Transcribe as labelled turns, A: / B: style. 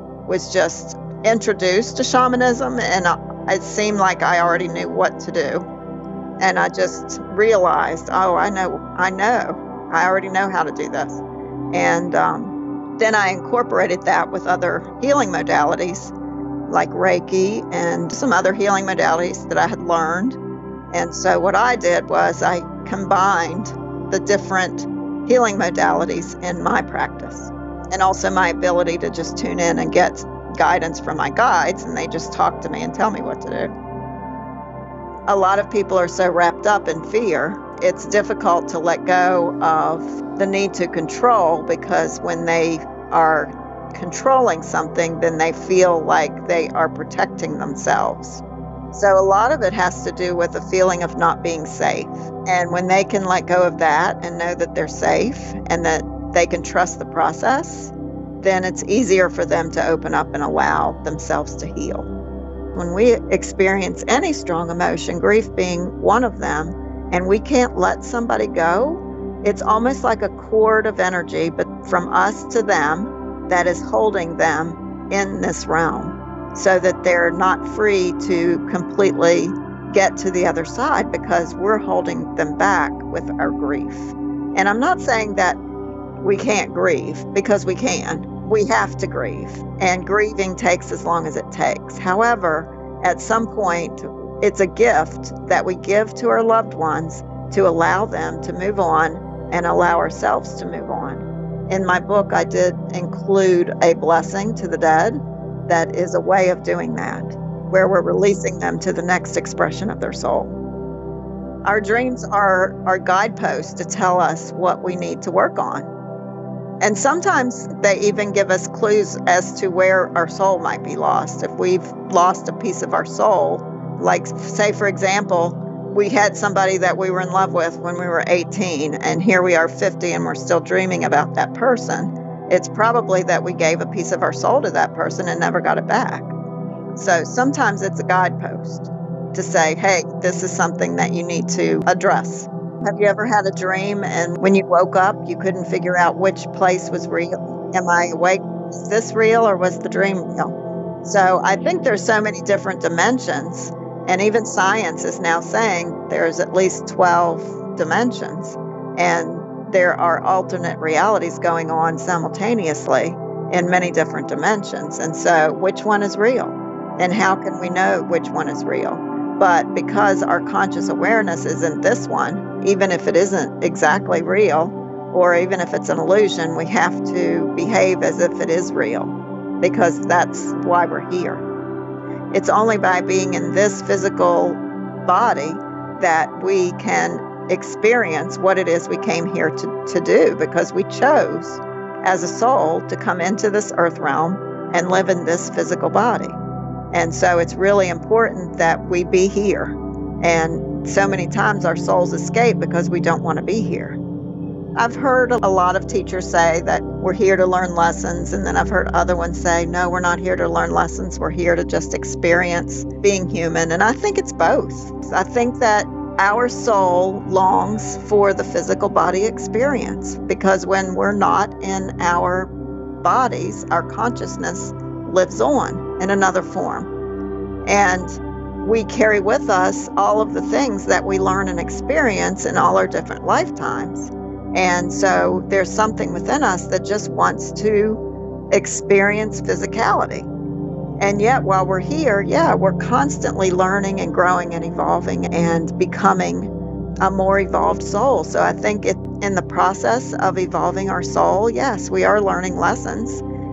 A: was just introduced to shamanism and it seemed like I already knew what to do. And I just realized, oh, I know, I know, I already know how to do this. And um, then I incorporated that with other healing modalities like Reiki and some other healing modalities that I had learned. And so what I did was I combined the different healing modalities in my practice and also my ability to just tune in and get guidance from my guides and they just talk to me and tell me what to do. A lot of people are so wrapped up in fear, it's difficult to let go of the need to control because when they are controlling something, then they feel like they are protecting themselves. So a lot of it has to do with the feeling of not being safe. And when they can let go of that and know that they're safe and that they can trust the process, then it's easier for them to open up and allow themselves to heal. When we experience any strong emotion, grief being one of them, and we can't let somebody go, it's almost like a cord of energy, but from us to them that is holding them in this realm so that they're not free to completely get to the other side because we're holding them back with our grief. And I'm not saying that we can't grieve because we can. We have to grieve, and grieving takes as long as it takes. However, at some point, it's a gift that we give to our loved ones to allow them to move on and allow ourselves to move on. In my book, I did include a blessing to the dead that is a way of doing that, where we're releasing them to the next expression of their soul. Our dreams are our guideposts to tell us what we need to work on. And sometimes they even give us clues as to where our soul might be lost. If we've lost a piece of our soul, like, say, for example, we had somebody that we were in love with when we were 18, and here we are 50 and we're still dreaming about that person it's probably that we gave a piece of our soul to that person and never got it back. So sometimes it's a guidepost to say, hey, this is something that you need to address. Have you ever had a dream and when you woke up, you couldn't figure out which place was real? Am I awake? Is this real or was the dream real? So I think there's so many different dimensions. And even science is now saying there's at least 12 dimensions. And there are alternate realities going on simultaneously in many different dimensions. And so, which one is real? And how can we know which one is real? But because our conscious awareness is in this one, even if it isn't exactly real, or even if it's an illusion, we have to behave as if it is real because that's why we're here. It's only by being in this physical body that we can experience what it is we came here to, to do because we chose as a soul to come into this earth realm and live in this physical body. And so it's really important that we be here. And so many times our souls escape because we don't want to be here. I've heard a lot of teachers say that we're here to learn lessons, and then I've heard other ones say, no, we're not here to learn lessons. We're here to just experience being human. And I think it's both. I think that our soul longs for the physical body experience because when we're not in our bodies, our consciousness lives on in another form. And we carry with us all of the things that we learn and experience in all our different lifetimes. And so there's something within us that just wants to experience physicality. And yet, while we're here, yeah, we're constantly learning and growing and evolving and becoming a more evolved soul. So I think it, in the process of evolving our soul, yes, we are learning lessons,